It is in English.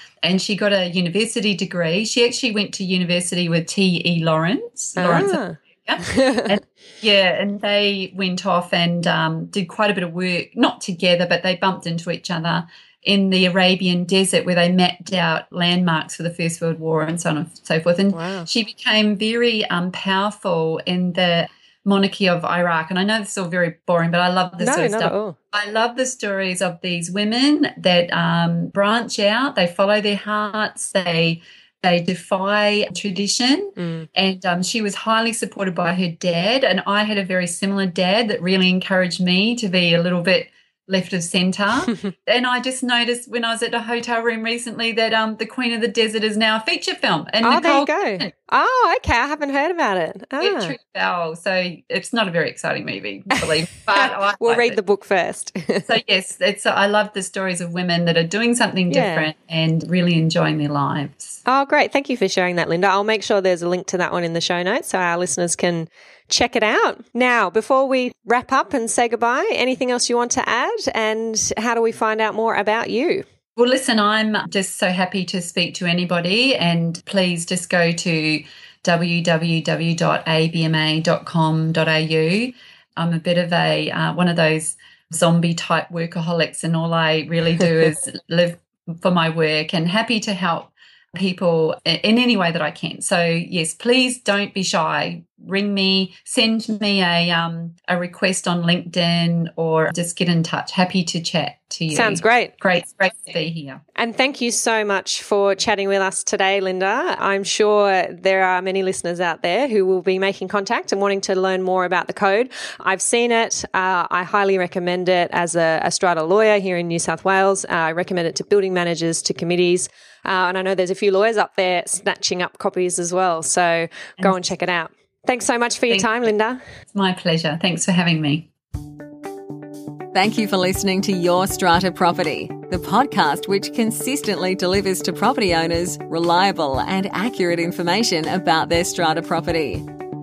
And she got a university degree. She actually went to university with T.E. Lawrence. Ah. Lawrence and, yeah, and they went off and um, did quite a bit of work, not together, but they bumped into each other in the Arabian desert where they mapped out landmarks for the First World War and so on and so forth. And Wow. she became very um, powerful in the monarchy of Iraq. And I know this is all very boring, but I love this no, sort of stuff. I love the stories of these women that um, branch out. They follow their hearts. They they defy tradition. Mm. And um, she was highly supported by her dad. And I had a very similar dad that really encouraged me to be a little bit left of center. and I just noticed when I was at a hotel room recently that um, the Queen of the Desert is now a feature film. And Oh, there you Nicole go. Oh, okay. I haven't heard about it. Ah. Gertrude So it's not a very exciting movie, I believe. But we'll read it. the book first. So yes, it's I love the stories of women that are doing something Yeah. different and really enjoying their lives. oh, great. Thank you for sharing that, Lynda. I'll make sure there's a link to that one in the show notes so our listeners can check it out. Now, before we wrap up and say goodbye, anything else you want to add? And how do we find out more about you? Well, listen, I'm just so happy to speak to anybody, and please just go to www.abma.com.au. I'm a bit of a uh, one of those zombie type workaholics, and all I really do is live for my work, and happy to help people in any way that I can. So yes, please don't be shy. Ring me, send me a um, a request on LinkedIn, or just get in touch. Happy to chat to you. Sounds great. Great, great to be here. And thank you so much for chatting with us today, Lynda. I'm sure there are many listeners out there who will be making contact and wanting to learn more about the code. I've seen it. Uh, I highly recommend it as a, a strata lawyer here in New South Wales. Uh, I recommend it to building managers, to committees. Uh, and I know there's a few lawyers up there snatching up copies as well. So go and check it out. Thanks so much for your Thank time, Lynda. It's my pleasure. Thanks for having me. Thank you for listening to Your Strata Property, the podcast which consistently delivers to property owners reliable and accurate information about their strata property.